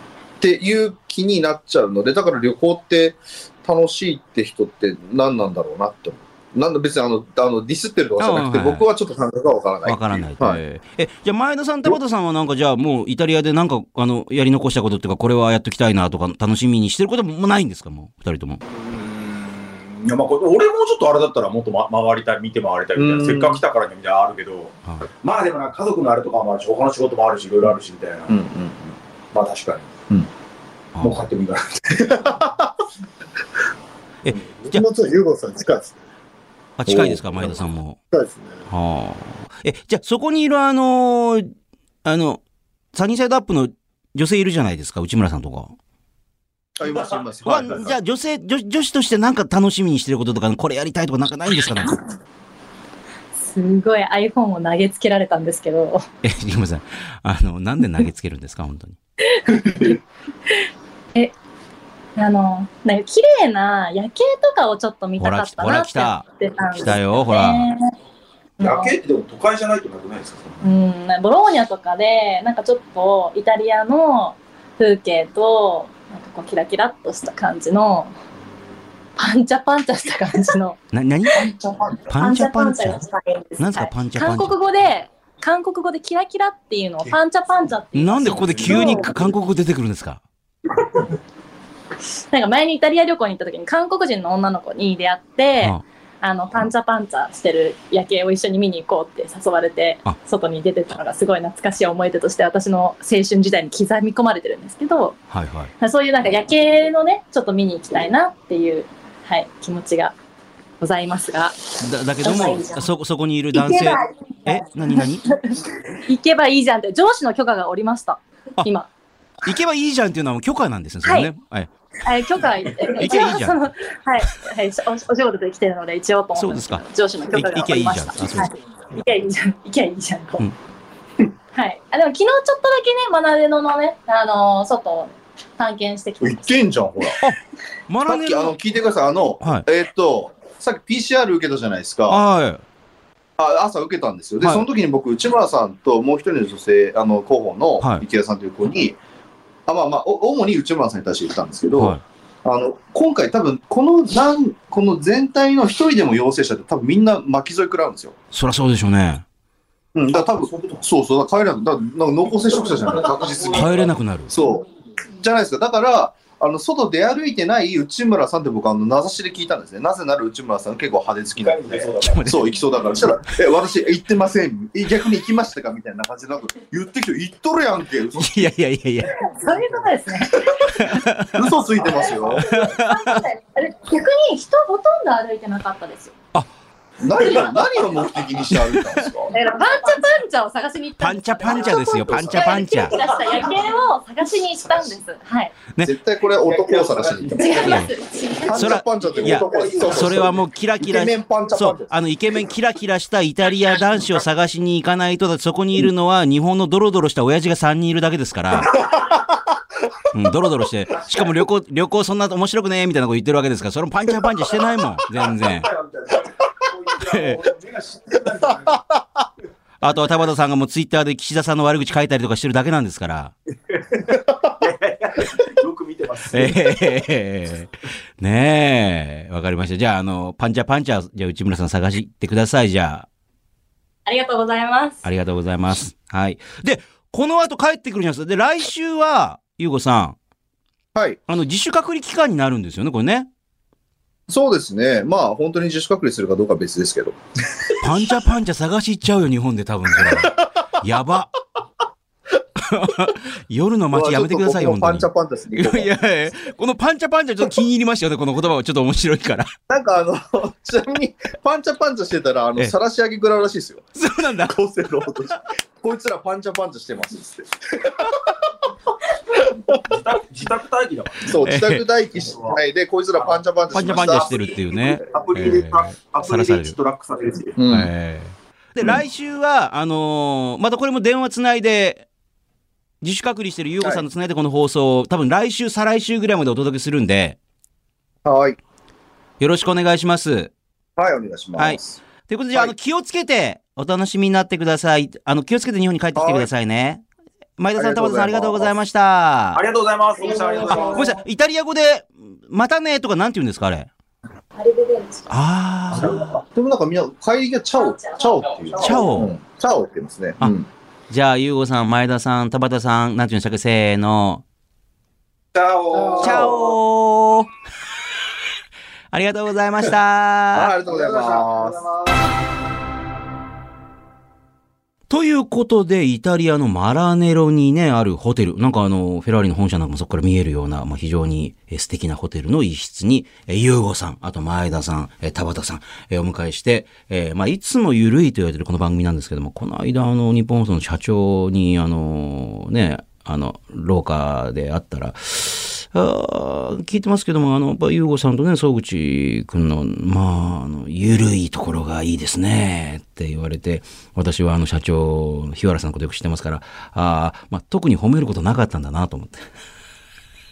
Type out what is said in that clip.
っていう気になっちゃうので、だから旅行って楽しいって人って何なんだろうなって思う。なんだ別にあのあのディスってるとかじゃなくて、あはい僕はちょっと感覚がわからない。わからないと、はい。え、じゃあ前田さん、田畑さんはなんか、じゃあもうイタリアでなんか、あの、やり残したことっていうか、これはやっときたいなとか、楽しみにしてることもないんですかもう、二人とも。うんいやまあ、これ俺もちょっとあれだったらもっと、ま、回りたい見て回りたいみうたいんなせっかく来たからにはみたいなのあるけどはまあでもな家族のあれとかもあるし他の仕事もあるしいろいろあるしみたいな、うんうんまあ確かにもう帰ってもいいかなじゃあもうちょっとユーゴさん近いですね。あ、近いですか、前田さんも。近いですね。はあ。え、じゃあそこにいるあのーあの、サニーサイドアップの女性いるじゃないですか、内村さんとか。あいますいます。ははいはいはいじゃあ女性女、女子としてなんか楽しみにしてることとか、これやりたいとかなんかないんですかねすごい iPhone を投げつけられたんですけど、 え、リコさん、あの、なんで投げつけるんですか、本当に。あの、なんか綺麗な夜景とかをちょっと見たかったほらなっ来てた思ってたんです来よねたよ、ほら。夜景ってでも都会じゃないとなくないですかそんなうん、ボローニャとかで、なんかちょっとイタリアの風景と、なんかこうキラキラっとした感じの、パンチャパンチャした感じの、な、何パンチャ パンチャパンチャがしたいです。なんですかはいパンチャパンチャ韓国語で、韓国語でキラキラっていうのをパンチャパンチャって言うらなしいんでここで急に韓国語出てくるんですかなんか前にイタリア旅行に行った時に韓国人の女の子に出会って、ああのパンチャパンチャしてる夜景を一緒に見に行こうって誘われてあ外に出てったのがすごい懐かしい思い出として私の青春時代に刻み込まれてるんですけどはいはい。そういうなんか夜景のねちょっと見に行きたいなっていう、はい、気持ちがございますがだだけども、そ、そこにいる男行け性ば。え、なになに行けばいいじゃんって上司の許可がおりましたあ今行けばいいじゃんっていうのはもう許可なんですね、それね。はい。え許可一応ばいいじゃんそのはい、はい、おお仕事で来てるので一応と思ったんですけどそう上司の許可がおりましたい行けばいいじゃんあそう行けばいいじゃん行けばいいじゃんと、うんはいあでも昨日ちょっとだけねマナデノのねあのー外を探検してきたんいですけんじゃん、ほら。マさラっネき、あの、の。聞いてください。あの、はい。えーっと、さっき PCR 受けたじゃないですか。はあ朝受けたんですよ。で、はいその時に僕、内村さんともう一人の女性、あの、候補はのい池田さんという子に、あまあまあ、お主に内村さんに対して言ったんですけい。ど、はあの、今回多分、この何、この全体の一人でも陽性者って多分みんな巻き添え食らうんですよ。い。そりゃそうでしょうね。うん、だから多分、そうそう、だから帰らんだからなんか濃厚接触者じゃない確実に。帰れなくなる。そう。じゃないですか。だから、あの外出歩いてない内村さんって僕、あの名指しで聞いたんですね。なぜなら内村さん結構派手好きなんで。そう、行きそうだから。そしたら、え、私、行ってません。え逆に行きましたかみたいな感じで、なんか、言ってきて、行っとるやんけ。嘘いやいやいやいや。そういうことですね嘘ついてますよ。あれ逆に人ほとんど歩いてなかったですよ何を、何を目的にして歩いたんですかだからパンチャパンチャを探しに行ったパんでンすチャパンチャですよ、パンチャパンチャキ。ラキラした夜景を探しに行ったんですはいね絶対これ男を探しに行っ違います違いた。パンチますそらャパンチャっていや男を探それはもうキラキイケラメンパンチャそパンチうャ、。あの、イケメンキラキラしたイタリア男子を探しに行かないと、だってそこにいるのは日本のドロドロした親父が3人いるだけです から。うん、ドロドロして、しかも旅行、旅行そんな面白くねえみたいなこと言ってるわけですから、それもパンチャパンチャしてないもん、全然。 目が死んでたんじゃないあとは田畑さんがもうツイッターで岸田さんの悪口書いたりとかしてるだけなんですから。よく見てます。ええねえ、わかりました。じゃあ、あの、パンチャパンチャ、じゃあ内村さん探してください、じゃあ。ありがとうございますありがとうございます。はい。で、この後帰ってくるじゃないですか。で、来週は、ゆうごさん、はい。あの、自主隔離期間になるんですよね、これね。そうですね。まあ、本当に自主隔離するかどうかは別ですけど。パンチャパンチャ探し行っちゃうよ、日本で多分それ。 やば。 夜の街やめてくださいよ、まあ本ちょ当っにと。僕もパンチいやャパンチャですね。いやいやこのパンチャパンチャちょっと気に入りましたよね、この言葉はちょっと面白いから。 なんかあの、 ちなみに、パンチャパンチャしてたら、あえの、えさらし上げ食らうらしいですよ。そうなん だ。厚生労働省。こいつらパンチャパンチャしてますっつって。自宅自宅待機だかそう、自宅待機しないで、こいつらパンチャパンチャパンしチャパましンチャたし。てるっていうね。ら。アプリでトラック、アプリさらされでるトラックされるし。うんええで、来週は、あのーまたこれも電話つないで、自主隔離してる優子さんとつないでこの放送を、多分来週、再来週ぐらいまでお届けするんで、はい。よろしくお願いします。はい、お願いします。ということで、じゃあ、はいあの、気をつけて、お楽しみになってください。あの、気をつけて日本に帰ってきてくださいね。前田さん、田畑さん、あありりががととうごうござざいいまました。ありがとうございます。あり奥がさんありとがうとごうざあ、ござごめんないます。さい。イタリア語で、またねとかなんて言うんですか、あれ。あれで出るんですかあでもなんかみんな、帰りがチャオ、チャオっていう。チャオうんチャオって言いますね。あうんー。じゃあ、優子さん、前田さん、田畑さん、なんて言うんでしたっけ、せーの。チャオチャオー ありがとうございましはいあた。りがとうございます。ということで、イタリアのマラネロにね、あるホテル、なんかあの、フェラーリの本社なんかもそこから見えるような、まあ、非常にえー素敵なホテルの一室に、えーユーゴさん、あと前田さん、えー田畑さん、えーお迎えして、えーまあ、いつもゆるいと言われてるこの番組なんですけども、この間あの、日本放送の社長に、あの、ね、あの、廊下で会ったら、あー聞いてますけども、あの、やっぱ、ゆうごさんとね、総口くんの、まあ、あの、ゆるいところがいいですね、って言われて、私はあの、社長、日原さんのことよく知ってますから、あーまあ、特に褒めることなかったんだな、と思って。